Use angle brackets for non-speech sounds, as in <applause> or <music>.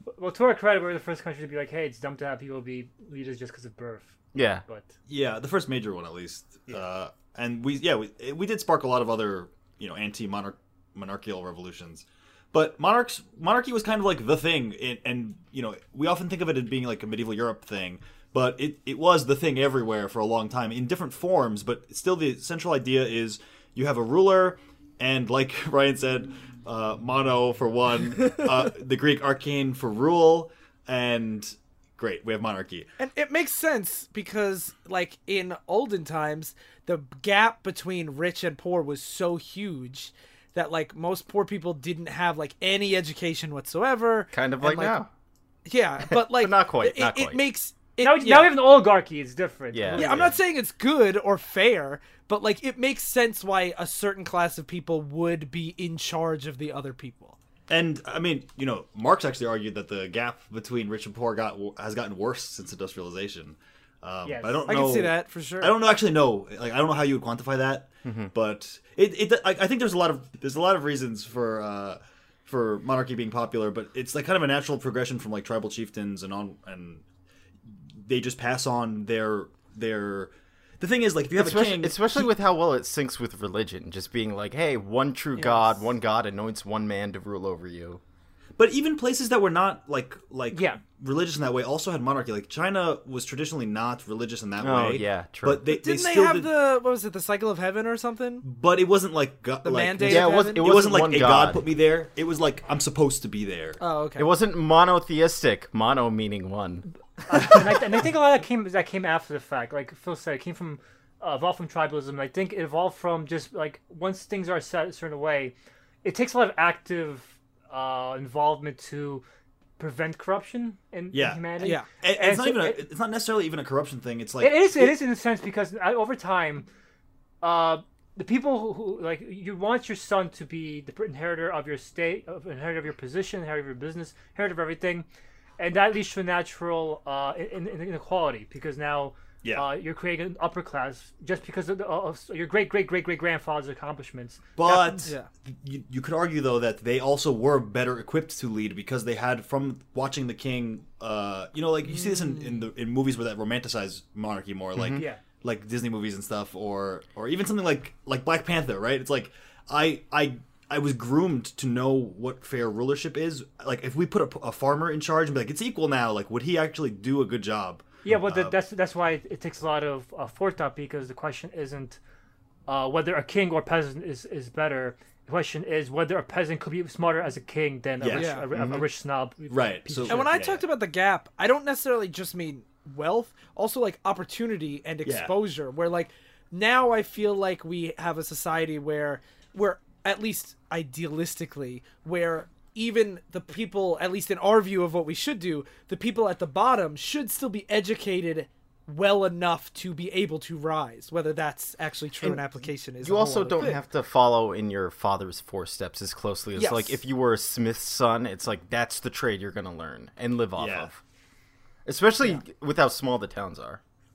Well, to our credit, we're the first country to be like, "Hey, it's dumb to have people be leaders just because of birth." yeah. But yeah, the first major one at least. Uh, and we yeah we we did spark a lot of other you know anti monarch monarchical revolutions. But monarchs monarchy was kind of like the thing, and, and you know we often think of it as being like a medieval Europe thing, but it, it was the thing everywhere for a long time in different forms. But still, the central idea is you have a ruler, and like <laughs> Ryan said, uh, mono for one, <laughs> uh, the Greek arcane for rule, and great we have monarchy. And it makes sense because, like, in olden times, the gap between rich and poor was so huge that, like, most poor people didn't have, like, any education whatsoever. Kind of And, like now. Yeah, but, <laughs> like, not quite, It, not it quite. makes. It, now, yeah. now we have an oligarchy. It's different. Yeah. Yeah, I'm not saying it's good or fair, but like it makes sense why a certain class of people would be in charge of the other people. And I mean, you know, Marx actually argued that the gap between rich and poor got has gotten worse since industrialization. Um, Yes. but I don't I can see that for sure. I don't actually know. Like, I don't know how you would quantify that. But it, it, I, I think there's a lot of there's a lot of reasons for uh, for monarchy being popular. But it's like kind of a natural progression from like tribal chieftains and on, and they just pass on their their. The thing is, like, if you have a especially, king, especially with how well it syncs with religion, just being like, "Hey, one true God, one God anoints one man to rule over you." But even places that were not like like Yeah. religious in that way also had monarchy. Like China was traditionally not religious in that Oh, way. yeah, true. But they, Didn't they, still have did, the what was it, the cycle of heaven or something? But it wasn't like God, The like, mandate Yeah, of it was- heaven? it It wasn't wasn't like one a god. God. put me there. It was like I'm supposed to be there. Oh, okay. It wasn't monotheistic. Mono meaning one. And, I, and I think a lot of that came that came after the fact. Like Phil said, it came from uh, evolved from tribalism. I think it evolved from just like once things are set a certain way, it takes a lot of active uh, involvement to prevent corruption in, in Yeah. humanity. Yeah. And, And it's not so even. A, it- it's not necessarily even a corruption thing. It's like It is. It is in a sense because uh, over time, uh, the people who, who like you want your son to be the inheritor of your state, of inheritor of your position, inheritor of your business, inheritor of everything, and that leads to a natural uh, in, in, inequality because now. Yeah. Uh, you're creating an upper class just because of, the, of your great great great great grandfather's accomplishments. But Yeah. you, you could argue though that they also were better equipped to lead because they had from watching the king. Uh, you know, like you see this in, in the in movies where that romanticize monarchy more. Like Yeah. like Disney movies and stuff, or or even something like like Black Panther, right? It's like I I I was groomed to know what fair rulership is. Like if we put a, a farmer in charge and be like it's equal now, like would he actually do a good job? Yeah, but th- that's that's why it, it takes a lot of uh, forethought because the question isn't uh, whether a king or peasant is, is better. The question is whether a peasant could be smarter as a king than a, Yeah. rich, Yeah. a, a- a rich snob. Right. piece So of And when I Yeah, talked about the gap, I don't necessarily just mean wealth, also like opportunity and exposure. Where like now I feel like we have a society where where at least idealistically, where even the people, at least in our view of what we should do, the people at the bottom should still be educated well enough to be able to rise. Whether that's actually true in application is You a also don't thing. have to follow in your father's footsteps as closely as Yes. like if you were a smith's son. It's like that's the trade you're gonna learn and live off Yeah. of. Especially with how small the towns are.